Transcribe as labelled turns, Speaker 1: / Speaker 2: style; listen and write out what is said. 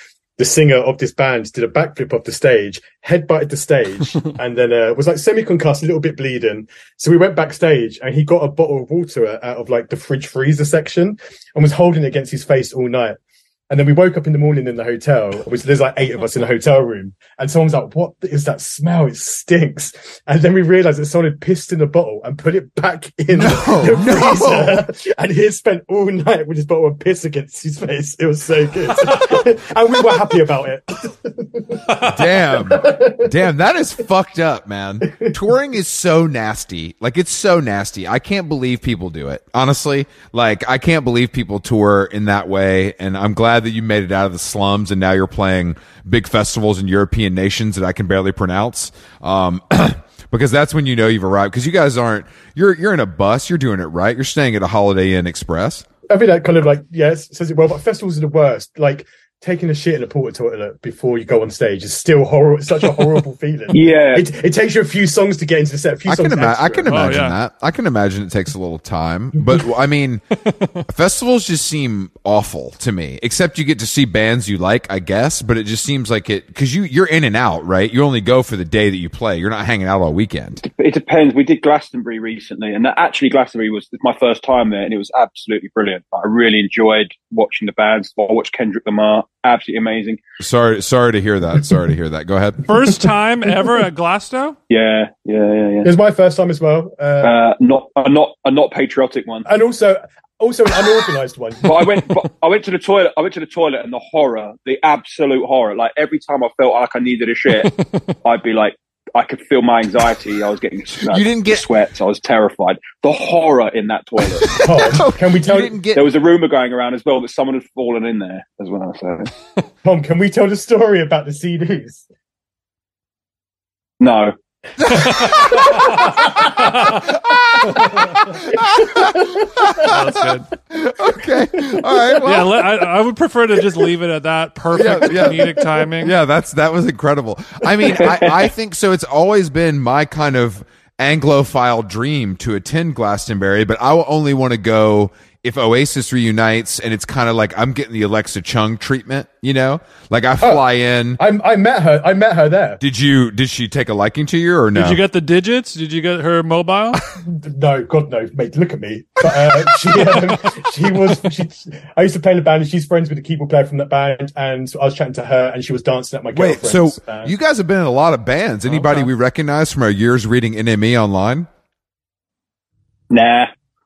Speaker 1: The singer of this band did a backflip off the stage, headbutted the stage, and then uh, was like semi concussed, a little bit bleeding. So we went backstage and he got a bottle of water out of like the fridge freezer section and was holding it against his face all night. And then we woke up in the morning in the hotel, which there's like eight of us in a hotel room. And someone's like, what is that smell? It stinks. And then we realized that someone had pissed in the bottle and put it back in the freezer. And he had spent all night with his bottle of piss against his face. It was so good. and we were happy about it.
Speaker 2: Damn. Damn, that is fucked up, man. Touring is so nasty. Like it's so nasty. I can't believe people do it. Honestly, like I can't believe people tour in that way and I'm glad that you made it out of the slums and now you're playing big festivals in European nations that I can barely pronounce. Um because that's when you know you've arrived because you guys aren't you're you're in a bus, you're doing it right. You're staying at a Holiday Inn Express.
Speaker 1: I think that kind of like, yes, says it well, but festivals are the worst. Like taking a shit in a porta toilet before you go on stage is still horrible. It's such a horrible feeling.
Speaker 3: Yeah,
Speaker 1: It, it takes you a few songs to get into the set. A few
Speaker 2: I can,
Speaker 1: songs
Speaker 2: ima- I
Speaker 1: extra.
Speaker 2: can imagine
Speaker 4: Oh, yeah.
Speaker 2: that. I can imagine it takes a little time, but I mean, festivals just seem awful to me. Except you get to see bands you like, I guess. But it just seems like it because you you're in and out, right? You only go for the day that you play. You're not hanging out all weekend.
Speaker 3: it depends. We did Glastonbury recently, and that- actually Glastonbury was my first time there, and it was absolutely brilliant. I really enjoyed watching the bands. I watched Kendrick Lamar. absolutely amazing.
Speaker 2: Sorry, sorry to hear that. Sorry to hear that. Go ahead.
Speaker 4: First time ever at Glasgow?
Speaker 3: Yeah, yeah, yeah, yeah.
Speaker 1: It was my first time as well,
Speaker 3: Uh,
Speaker 1: uh,
Speaker 3: not a not a not patriotic one.
Speaker 1: and also also an unorganized one.
Speaker 3: But I went. But I went to the toilet. I went to the toilet, and the horror, the absolute horror. Like every time I felt like I needed a shit, I'd be like, I could feel my anxiety. I was getting like,
Speaker 2: You didn't get-
Speaker 3: sweats. I was terrified. The horror in that toilet.
Speaker 1: Tom, can we
Speaker 2: You
Speaker 1: tell
Speaker 2: didn't get
Speaker 3: there was a rumor going around as well that someone had fallen in there as well. So
Speaker 1: Tom? Can we tell the story about the CDs?
Speaker 3: no,
Speaker 4: That's good.
Speaker 2: okay. All right.
Speaker 4: Yeah,
Speaker 2: Well,
Speaker 4: le- I, I would prefer to just leave it at that. Perfect
Speaker 2: Yeah, yeah.
Speaker 4: comedic timing.
Speaker 2: yeah, that's that was incredible. I mean, I, I think so. It's always been my kind of Anglophile dream to attend Glastonbury, but I will only want to go if Oasis reunites, and it's kind of like I'm getting the Alexa Chung treatment. You know, like I fly in.
Speaker 1: I, I met her. I met her there.
Speaker 2: Did you? Did she take a liking to you or no?
Speaker 4: Did you get the digits? Did you get her mobile?
Speaker 1: No, God no, mate. Look at me. But uh, she, um, she was. She, I used to play in a band, and she's friends with a keyboard player from that band. And so I was chatting to her, and she was dancing at my
Speaker 2: Wait,
Speaker 1: girlfriend's.
Speaker 2: so
Speaker 1: uh,
Speaker 2: you guys have been in a lot of bands. Anybody we recognize from our years reading NME online?
Speaker 3: nah.